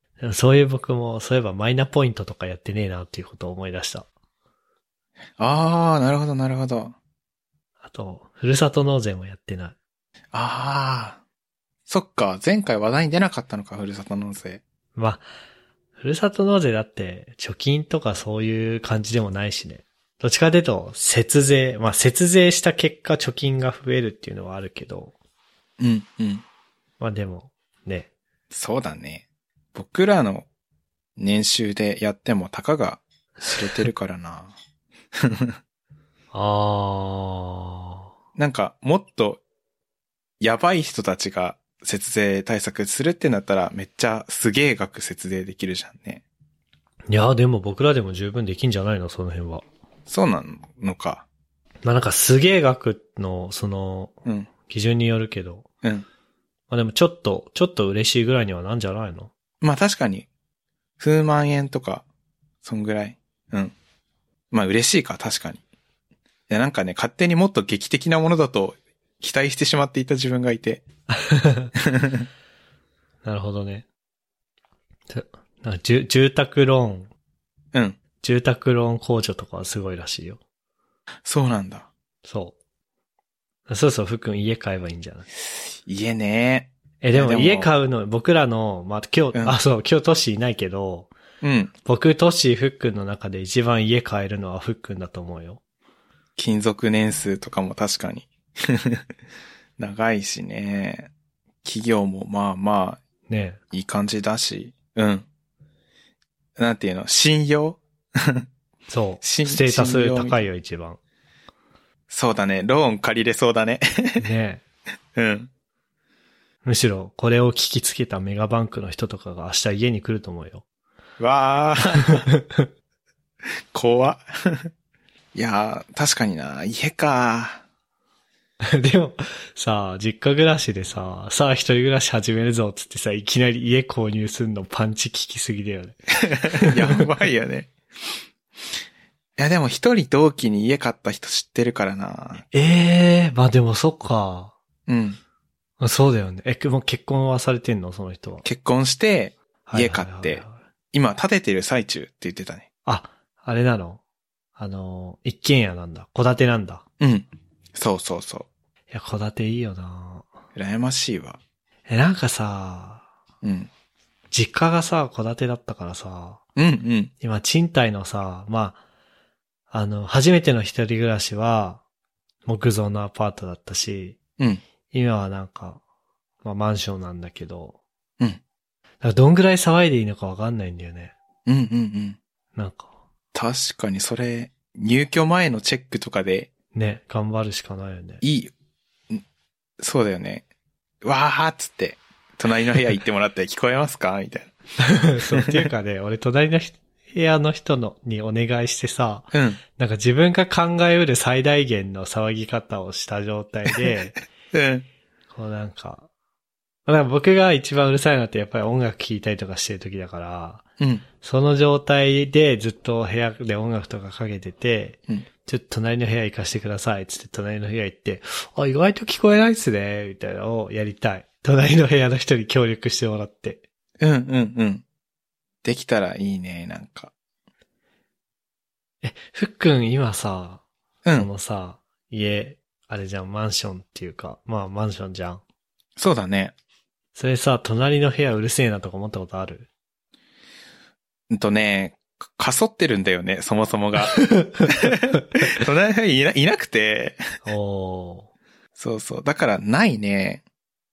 でもそういう僕も、そういえばマイナポイントとかやってねえなっていうことを思い出した。ああ、なるほど、なるほど。あと、ふるさと納税もやってない。ああ。そっか、前回話題に出なかったのか、ふるさと納税。まあ、ふるさと納税だって貯金とかそういう感じでもないしね。どっちかというと、節税。まあ、節税した結果貯金が増えるっていうのはあるけど、うん、うん。まあでも、ね、そうだね。僕らの年収でやってもたかが知れてるから な。あなんか、もっと、やばい人たちが節税対策するってなったら、めっちゃすげえ額節税できるじゃんね。ー。いや、でも僕らでも十分できんじゃないの、その辺は。そうなのか。まあなんかすげえ額の、その、うん、基準によるけど。うん。まあでもちょっと、ちょっと嬉しいぐらいにはなんじゃないのまあ確かに、数万円とか、そんぐらい。うん。まあ嬉しいか、確かに。いや、なんかね、勝手にもっと劇的なものだと期待してしまっていた自分がいて。なるほどね。たなんか住住宅ローン、うん。住宅ローン控除とかはすごいらしいよ。そうなんだ。そう。そうそう、ふくん家買えばいいんじゃない家ね。え、でもでも家買うの、僕らの、まあ、今日、うんあ、そう、今日トッシーいないけど、うん。僕、トッシー、ふっくんの中で一番家買えるのはふっくんだと思うよ。勤続年数とかも確かに。 長いしね。企業もまあまあ、ねえいい感じだし。うん。なんていうの信用そう。信ステー信タス用高いよ、一番。そうだね。ローン借りれそうだね。 ねえうん。むしろ、これを聞きつけたメガバンクの人とかが明日家に来ると思うよ。 わあ。怖っいやー、確かにな。家か。 でも、さあ、実家暮らしでさ、さあ、一人暮らし始めるぞ、つってさ、いきなり家購入すんのパンチ効きすぎだよね。やばいよね。いや、でも一人同期に家買った人知ってるからな。ええまあでもそっか。うん。そうだよね。え、くもう結婚はされてんのその人は。結婚して、家買ってはいはいはいはい今建ててる最中って言ってたね。あ、あれなのあの、一軒家なんだ。戸建てなんだ。うん。そうそうそいや、戸建ていいよなう。羨ましいわ。え、なんかさ、うん。実家がさ、戸建てだったからさ、うんうん。今、賃貸のさ、まあ、あの、初めての一人暮らしは、木造のアパートだったし、うん。今はなんか、まあ、マンションなんだけど、うんだからどんぐらい騒いでいいのかわかんないんだよね。うんうんうん。なんか、確かにそれ、入居前のチェックとかで、ね、頑張るしかないよね。いい、んそうだよね。わーっつって、隣の部屋行ってもらって 聞こえますかみたいそう、っていうかね、 俺隣の人部屋の人のにお願いしてさ、な。うん。なんか自分が考えうる最大限の騒ぎ方をした状態 で、うん。こうなんか、まあなんか僕が一番うるさいのってやっぱり音楽聴いたりとかしてる時だから、うん。その状態でずっと部屋で音楽とかかけてて、うんちょっと隣の部屋行かしてくださいっつって隣の部屋行って、あ、意外と聞こえないっすね、みたいなのをやりたい。隣の部屋の人に協力してもらって。うんうんうん。できたらいいね、なんか。ふっくん今さ、うそん。のさ、家、あれじゃん、マンションっていうか、まあマンションじゃん。そうだね。それさ、隣の部屋うるせえなとか思ったこと あるうんとね、かかそってるんだよね、そもそも が。隣の部屋いないなくて。おー。そうそう。だから、ないね。